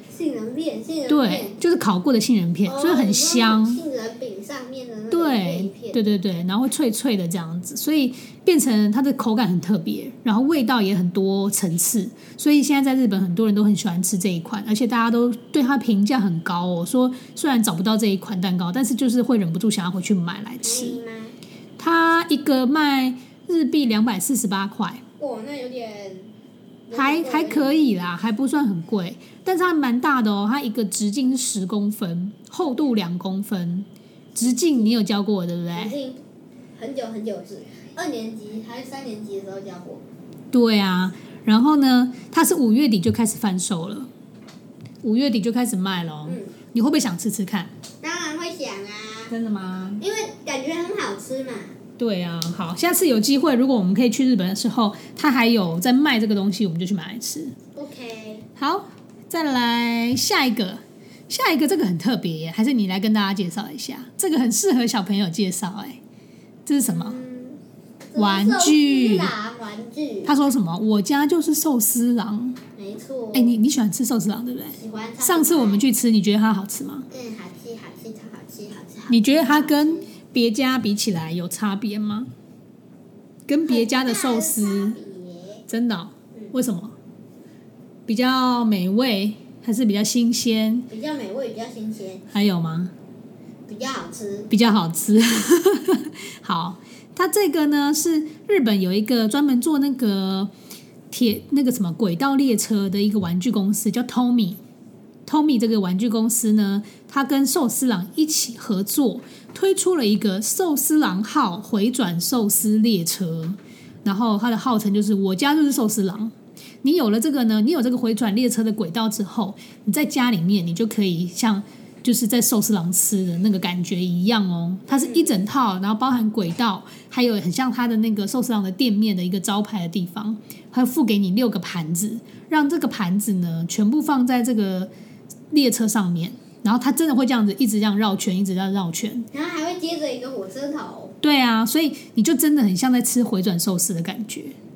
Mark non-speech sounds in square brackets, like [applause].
杏仁片，杏仁对，就是烤过的杏仁片，片，所以很哦香。你说那个杏仁饼上面的那个对一片，对对对，然后会脆脆的这样子，所以变成它的口感很特别，然后味道也很多层次，所以现在在日本很多人都很喜欢吃这一款，而且大家都对它评价很高哦。说虽然找不到这一款蛋糕，但是就是会忍不住想要回去买来便吃。宜吗？它一个卖日币两百四十八块，哇，那有点还还可以啦，还不算很贵，但是它蛮大的哦，它一个直径是十公分，厚度两公分，直径你有教过我对不已对？经很久很久是二年级还是三年级的时候教过，对啊，然后呢，它是五月底就开始贩售了，五月底就开始卖了哦、嗯，你会不会想吃吃看？当然会想啊，真的吗？因为感觉很好吃嘛。对啊，好，下次有机会，如果我们可以去日本的时候，它还有在卖这个东西，我们就去买来吃。 OK，好，再来下一个，下一个这个很特别耶，还是你来跟大家介绍一下，这个很适合小朋友介绍哎，这是什么？嗯，玩具寿司郎玩具，他说什么？我家就是寿司郎，没错。哎，你你喜欢吃寿司郎对不对？喜欢它上次我们去吃，你觉得它好吃吗？嗯，好吃好吃超好吃好吃好吃。你觉得它跟别家比起来有差别吗？跟别家的寿司很大的差别真的哦、为什么？比较美味，还是比较新鲜？比较美味，比较新鲜，还有吗？比较好吃。比较好吃。 [laughs] 好，它这个呢是日本有一个专门做那个铁那个什么轨道列车的一个玩具公司，叫 Tommy。Tommy 这个玩具公司呢，它跟寿司郎一起合作，推出了一个寿司郎号回转寿司列车。然后它的号称就是“我家就是寿司郎”。你有了这个呢，你有这个回转列车的轨道之后，你在家里面你就可以像就是在寿司郎吃的那个感觉一样哦。它是一整套，然后包含轨道，还有很像它的那个寿司郎的店面的一个招牌的地方，还有付给你六个盘子，让这个盘子呢全部放在这个列车上面，然后它真的会这样子一直这样绕圈，一直这样绕圈。然后还会接着一个火车头，对啊，所以你就真的很像在吃回转寿司的感觉。